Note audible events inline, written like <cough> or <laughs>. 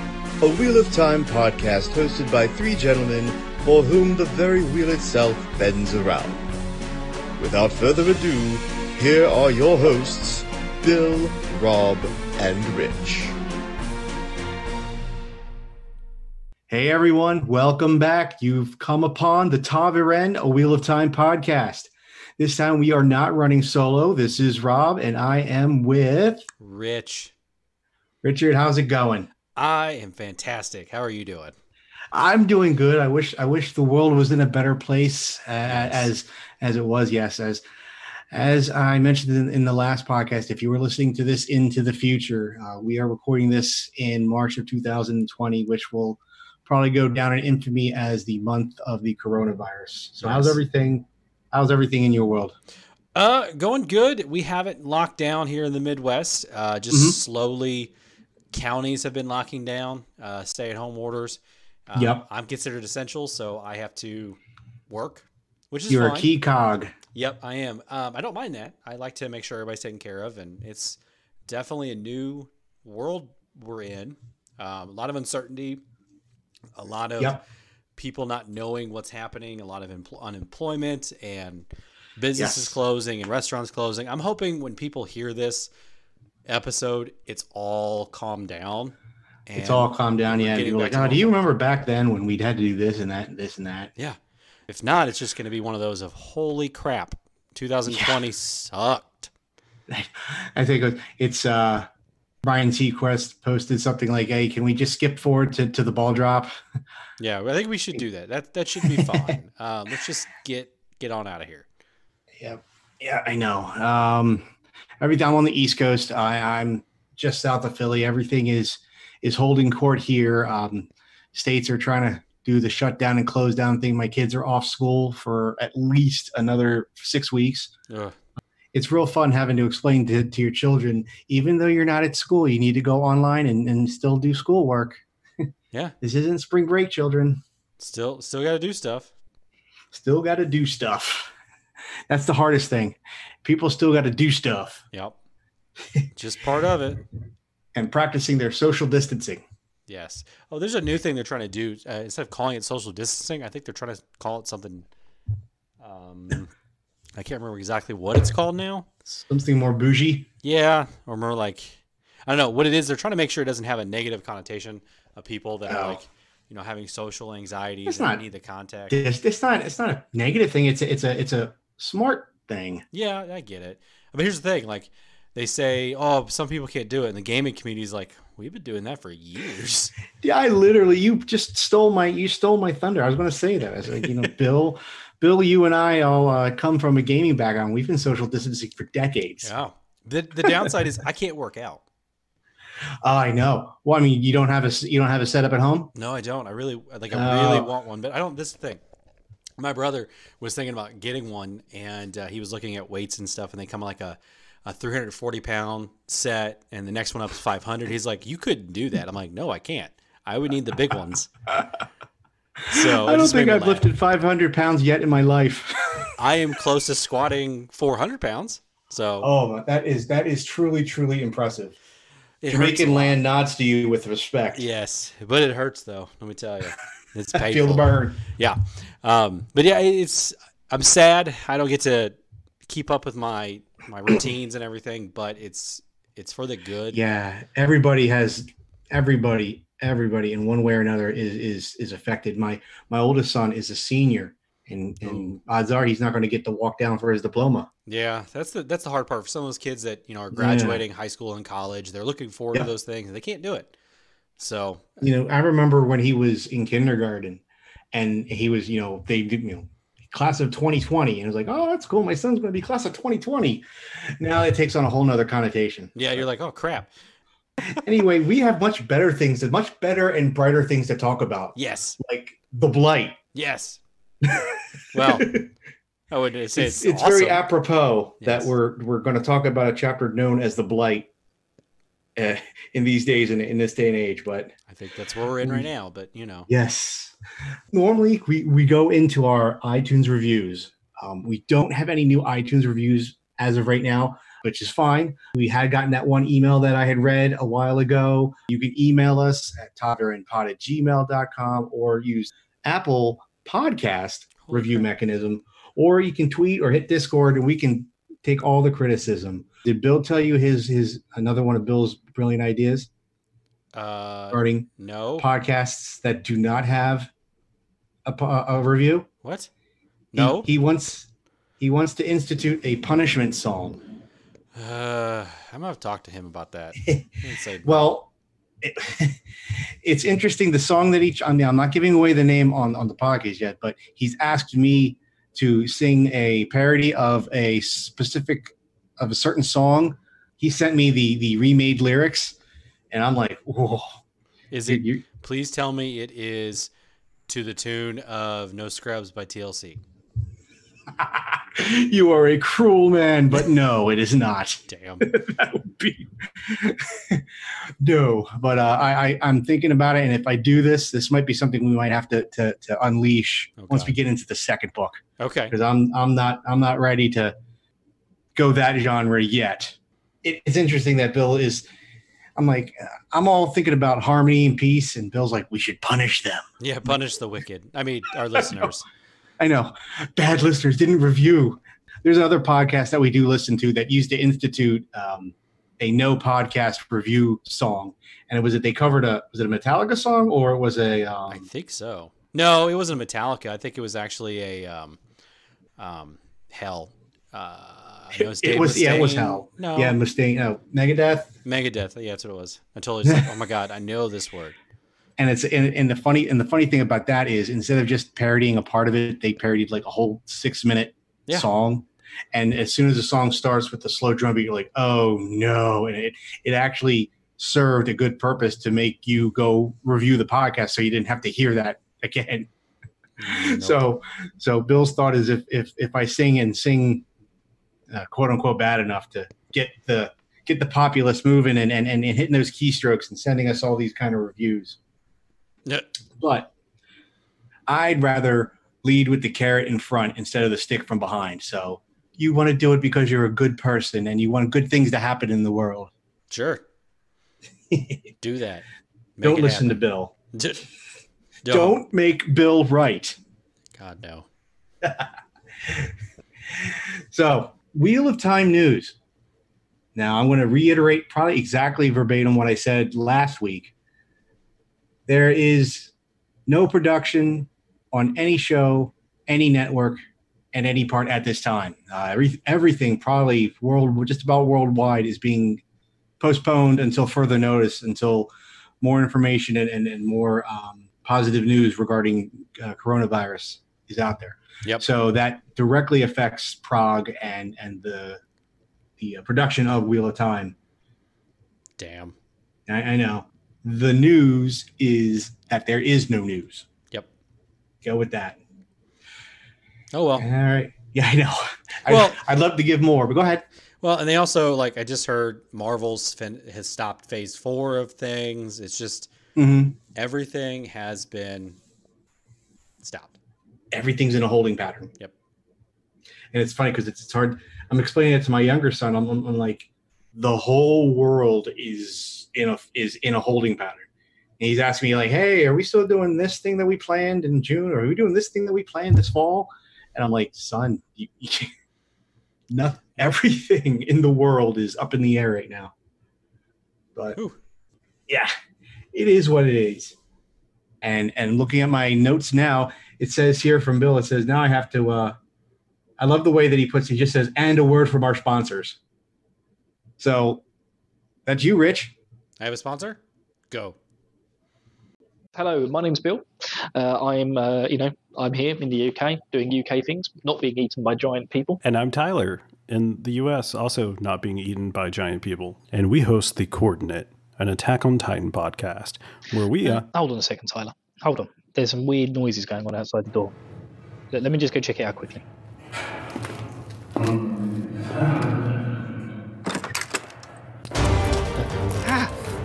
a Wheel of Time podcast hosted by three gentlemen for whom the very wheel itself bends around. Without further ado, here are your hosts, Bill, Rob, and Rich. Hey everyone, welcome back. You've come upon the Ta'veren, a Wheel of Time podcast. This time we are not running solo. This is Rob, and I am with Rich. Richard. How's it going? I am fantastic. How are you doing? I'm doing good. I wish I wish the world was in a better place uh, as as it was. Yes, as as I mentioned in, in, the last podcast, if you were listening to this into the future, uh, we are recording this in March of 2020, which will probably go down in infamy as the month of the coronavirus. So, how's everything How's everything in your world? Uh, going good. We have it locked down here in the Midwest. Uh, just mm-hmm. slowly, counties have been locking down uh, stay-at-home orders. Um, yep. I'm considered essential, so I have to work, which is you're fine. a key cog. Yep, I am. Um, I don't mind that. I like to make sure everybody's taken care of, and it's definitely a new world we're in. Um, a lot of uncertainty, a lot of yep people not knowing what's happening, a lot of empl- unemployment, and businesses yes. closing and restaurants closing. I'm hoping when people hear this episode, it's all calmed down. It's all calmed down. Yeah. You're like, oh, do you remember back then when we'd had to do this and that, and this and that? Yeah. If not, it's just going to be one of those of holy crap. 2020 yeah. sucked. <laughs> I think it's uh Brian Sequest posted something like, "Hey, can we just skip forward to, to the ball drop?" Yeah, I think we should do that. That that should be <laughs> fine. um, let's just get get on out of here. Yeah, yeah, I know. Um, every time on the East Coast, I, I'm just south of Philly. Everything is is holding court here. Um, states are trying to do the shutdown and close down thing. My kids are off school for at least another six weeks. Ugh. It's real fun having to explain to, to your children, even though you're not at school, you need to go online and, and still do schoolwork. <laughs> Yeah. This isn't spring break, children. Still still gotta do stuff. Still gotta do stuff. <laughs> That's the hardest thing. People still gotta do stuff. Yep. Just part of it. <laughs> And practicing their social distancing. Yes. Oh, there's a new thing they're trying to do. Uh, instead of calling it social distancing, I think they're trying to call it something. Um, I can't remember exactly what it's called now. Something more bougie. Yeah, or more like I don't know what it is. They're trying to make sure it doesn't have a negative connotation of people that oh. are like, you know, having social anxieties it's and not, need the contact. It's, it's not it's not a negative thing. It's a, it's a it's a smart thing. Yeah, I get it. But here's the thing, like they say, oh, some people can't do it, and the gaming community is like, we've been doing that for years. <laughs> Yeah, I literally, you just stole my, you stole my thunder. I was going to say that. I was like, you know, <laughs> Bill, Bill, you and I all uh, come from a gaming background. We've been social distancing for decades. Yeah. The the downside is I can't work out. Oh, I know. Well, I mean, you don't have a you don't have a setup at home. No, I don't. I really like. I really want one, but I don't. This thing. My brother was thinking about getting one, and uh, he was looking at weights and stuff, and they come like a a 340 pound set, and the next one up is 500. He's like, "You couldn't do that." I'm like, "No, I can't. I would need the big ones." <laughs> So I don't think I've lifted 500 pounds yet in my life. <laughs> I am close to squatting 400 pounds. So oh, that is that is truly truly impressive. It Jamaican land nods to you with respect. Yes, but it hurts though. Let me tell you, <laughs> it's painful. Feel the burn. Yeah, um, but yeah, it's. I'm sad. I don't get to keep up with my my <clears throat> routines and everything, but it's it's for the good. Yeah, everybody has everybody everybody in one way or another is is is affected. My my oldest son is a senior, and oh. and odds are he's not going to get to walk down for his diploma. Yeah, that's the that's the hard part for some of those kids that you know are graduating yeah. high school and college. They're looking forward yeah. to those things, and they can't do it. So you know, I remember when he was in kindergarten, and he was you know they did you know class of 2020 and it was like oh that's cool my son's going to be class of 2020 now it takes on a whole nother connotation yeah you're like oh crap anyway we have much better things much better and brighter things to talk about yes like the blight yes <laughs> well I would say it's, it's, it's awesome. very apropos yes. that we're we're going to talk about a chapter known as the blight uh, in these days and in, in this day and age. But I think that's where we're in right now. But you know, yes. Normally, we we go into our iTunes reviews. Um, we don't have any new iTunes reviews as of right now. Which is fine. We had gotten that one email that I had read a while ago. You can email us at totherandpod at gmail.com or use Apple Podcast review mechanism, or you can tweet or hit Discord and we can take all the criticism. Did Bill tell you his his another one of Bill's brilliant ideas? Uh, regarding no podcasts that do not have a, a review. What? No. He, he, wants he wants to institute a punishment song. Uh, I'm gonna talk to him about that. <laughs> well, it, <laughs> it's interesting. The song that each I mean, I'm not giving away the name on on the podcast yet, but he's asked me to sing a parody of a specific of a certain song. He sent me the the remade lyrics and I'm like, whoa. Is it? You, please tell me it is to the tune of "No Scrubs" by TLC. <laughs> you are a cruel man, but no, it is not. Damn. <laughs> that would be <laughs> no. But uh, I, I am thinking about it, and if I do this, this might be something we might have to to, to unleash okay. once we get into the second book. Okay. Because I'm I'm not I'm not ready to go that genre yet. It, it's interesting that Bill is I'm like, I'm all thinking about harmony and peace, and Bill's like, we should punish them. Yeah, punish the wicked. I mean, our listeners. I know. Bad listeners didn't review. There's another podcast that we do listen to that used to institute um, a no podcast review song, and it was that they covered a was it a Metallica song or it was a um, I think so. No, it wasn't a Metallica. I think it was actually a um, um, Hell. Uh, it was, it was yeah, it was hell. No, yeah, Mustaine. No, Megadeth. Megadeth. Yeah, that's what it was. I totally like, oh my god, I know this word. And it's and, and the funny and the funny thing about that is instead of just parodying a part of it, they parodied like a whole six minute yeah. song. And as soon as the song starts with the slow drum beat, you're like, oh no! And it it actually served a good purpose to make you go review the podcast, so you didn't have to hear that again. Mm. <laughs> So, so Bill's thought is if if if I sing and sing uh, quote unquote bad enough to get the get the populace moving and, and, and hitting those keystrokes and sending us all these kind of reviews. Yeah. But I'd rather lead with the carrot in front instead of the stick from behind. So you want to do it because you're a good person and you want good things to happen in the world. Sure. <laughs> do that. Make Don't listen happen. to Bill. Don't. <laughs> Don't make Bill right. God no. <laughs> so Wheel of Time news. Now, I'm going to reiterate probably exactly verbatim what I said last week. There is no production on any show, any network, and any part at this time. Uh, every, everything, probably world, just about worldwide, is being postponed until further notice, until more information and, and, and more um, positive news regarding uh, coronavirus is out there. Yep. So that directly affects Prague and and the the uh, production of Wheel of Time. Damn. I, I, know. The news is that there is no news. Yep. Go with that. Oh well. All right. <laughs> Yeah, I know. Well, I, would love to give more, but go ahead. Well, and they also like I just heard Marvel's fin- has stopped Phase Four of things. It's just mm-hmm. everything has been stopped everything's in a holding pattern. Yep. And it's funny because it's, it's hard. I'm explaining it to my younger son. I'm, I'm, I'm, like, the whole world is in a is in a holding pattern. And he's asking me like, "Hey, are we still doing this thing that we planned in June, or are we doing this thing that we planned this fall?" And I'm like, "Son, you, you, not everything in the world is up in the air right now." But Ooh. yeah, it is what it is. And and looking at my notes now, it says here from Bill, it says, now I have to, uh, I love the way that he puts, he just says, and a word from our sponsors. So that's you, Rich. I have a sponsor. Go. Hello, my name's Bill. Uh, I'm, uh, you know, I'm here in the UK doing UK things, not being eaten by giant people. And I'm Tyler in the US, also not being eaten by giant people. And we host The Coordinate, an Attack on Titan podcast, where we. Uh, hold on a second, Tyler. Hold on there's some weird noises going on outside the door. Let, let me just go check it out quickly.